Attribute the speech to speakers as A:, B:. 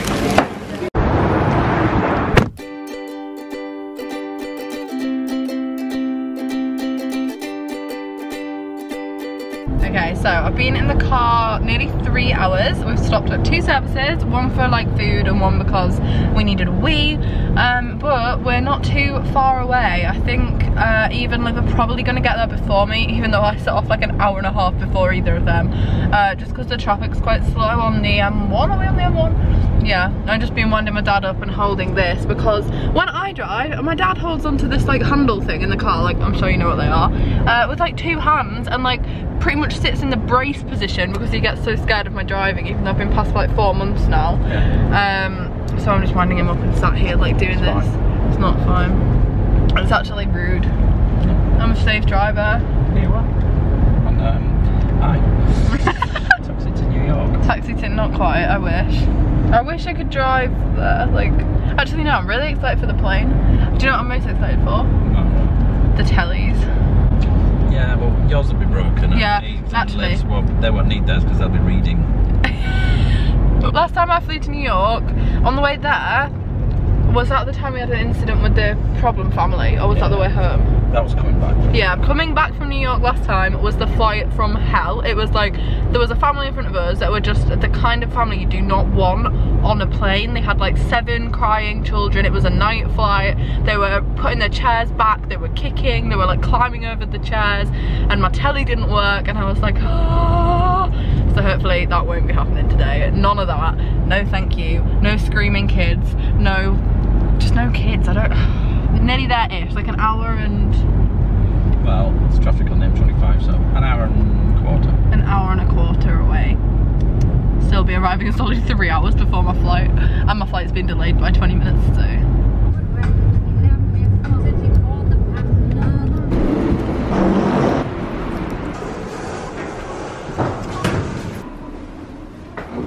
A: So I've been in the car nearly three hours. We've stopped at two services, one for like food and one because we needed a wee. Um, but we're not too far away. I think uh, Eve and Liv are probably gonna get there before me, even though I set off like an hour and a half before either of them. Uh, just because the traffic's quite slow on the M1. Are we on the M1? Yeah, I've just been winding my dad up and holding this because when I drive, my dad holds onto this like handle thing in the car, like I'm sure you know what they are, uh, with like two hands and like pretty much sits in the brace position because he gets so scared of my driving even though I've been past for like four months now. yeah. Um, so I'm just winding him up and sat here like doing
B: It's
A: this.
B: fine.
A: It's not fine. It's actually rude. I'm a safe driver.
B: You are. And, um, hi. Taxi to New York.
A: Taxi to not quite, I wish. I wish I could drive there. Like, actually no, I'm really excited for the plane. Do you know what I'm most excited for? The tellies.
B: Yeah, well, yours will be broken.
A: Yeah, actually.
B: Well, they won't need theirs because they'll be reading.
A: Last time I flew to New York, on the way there, was that the time we had an incident with the problem family, or was that the way home?
B: That was coming back.
A: Yeah, coming back from New York last time was the flight from hell. It was like, there was a family in front of us that were just the kind of family you do not want on a plane. They had like seven crying children. It was a night flight. They were putting their chairs back. They were kicking. They were like climbing over the chairs. And my telly didn't work. And I was like, ah. So hopefully that won't be happening today. None of that. No thank you. No screaming kids. No, just no kids. I don't, nearly there-ish. Like an hour and
B: Well, it's traffic on the M25, so an hour and a quarter.
A: an hour and a quarter away. Still be arriving in solid three hours before my flight. And my flight's been delayed by 20 minutes, so.